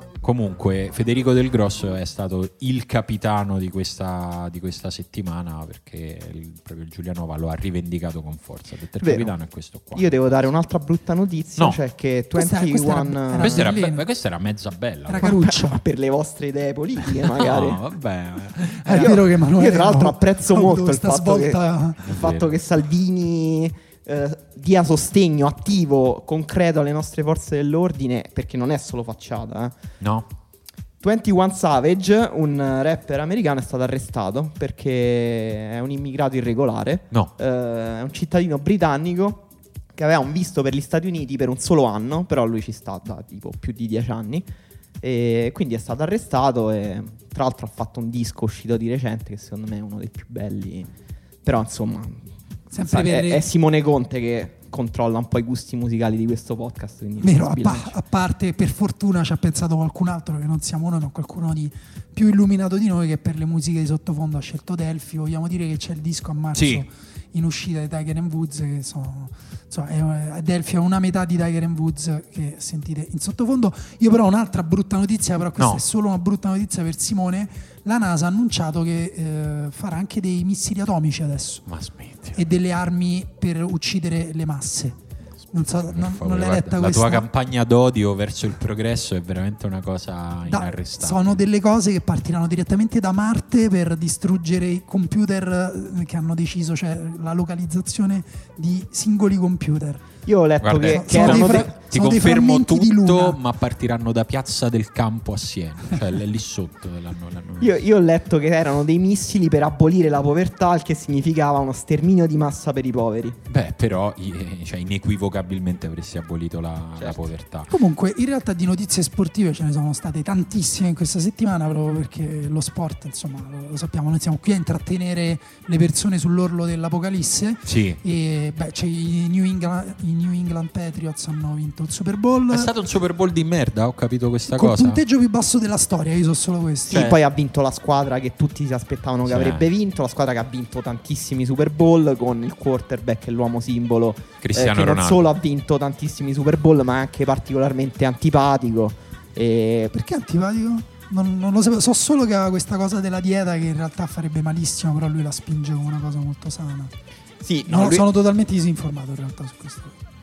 Comunque, Federico Del Grosso è stato il capitano di questa, di questa settimana perché il, proprio Giulianova lo ha rivendicato con forza. Il capitano è questo qua. Io devo dare un'altra brutta notizia, No. cioè che Questa- 21 questa era- era- questa, era, questa era mezza bella. Era. Ma per le vostre idee politiche, magari. No, vabbè. È Io- vero che io tra l'altro apprezzo molto il questa fatto che-. Il fatto che Salvini eh, dia sostegno attivo, concreto alle nostre forze dell'ordine, perché non è solo facciata. Eh. No? 21 Savage, un rapper americano, è stato arrestato perché è un immigrato irregolare. No. Eh, è un cittadino britannico che aveva un visto per gli Stati Uniti per un solo anno, però lui ci sta da tipo più di 10 anni. E quindi è stato arrestato e tra l'altro ha fatto un disco uscito di recente che secondo me è uno dei più belli. Però insomma, Sempre sai, per- è, è Simone Conte che controlla un po' i gusti musicali di questo podcast. Vero, a, pa- a parte per fortuna ci ha pensato qualcun altro che non siamo noi, ma qualcuno di più illuminato di noi che per le musiche di sottofondo ha scelto Delphi. Vogliamo dire che c'è il disco a marzo Sì. in uscita di Tiger and Woods, che sono, insomma, è, Delphi è una metà di Tiger and Woods che sentite in sottofondo. Io però ho un'altra brutta notizia, però questa No. è solo una brutta notizia per Simone. La NASA ha annunciato che eh, farà anche dei missili atomici adesso Ma smetti. e delle armi per uccidere le masse. Non, so, non, favore, non l'hai guarda, letta la questa? tua campagna d'odio verso il progresso è veramente una cosa Da- inarrestabile. sono delle cose che partiranno direttamente da Marte per distruggere i computer eh, che hanno deciso, cioè la localizzazione di singoli computer. Io ho letto Guarda, che, eh, che sono erano fra- dei- Ti confermo tutto, ma partiranno da Piazza del Campo a Siena, cioè lì sotto l'hanno, l'hanno Io, io ho letto che erano dei missili per abolire la povertà, il che significava uno sterminio di massa per i poveri. Beh, però i- cioè, inequivocabilmente avresti abolito la, la Certo. povertà. Comunque, in realtà di notizie sportive ce ne sono state tantissime in questa settimana, proprio perché lo sport, insomma, lo, lo sappiamo, noi siamo qui a intrattenere le persone sull'orlo dell'apocalisse. Sì. E beh, c'è i New, England, i New England Patriots hanno vinto il Super Bowl. È stato un Super Bowl di merda, ho capito questa col cosa. punteggio più basso della storia, io so solo questo. Sì, Cioè- poi ha vinto la squadra che tutti si aspettavano che Sì. avrebbe vinto, la squadra che ha vinto tantissimi Super Bowl con il quarterback e l'uomo simbolo eh, Cristiano che non Ronaldo. solo ha vinto tantissimi Super Bowl, ma è anche particolarmente antipatico. E Perché antipatico? Non, non lo sapevo, so solo che aveva questa cosa della dieta che in realtà farebbe malissimo, però lui la spinge come una cosa molto sana. Sì, No, no, lui- sono totalmente disinformato in realtà su questo.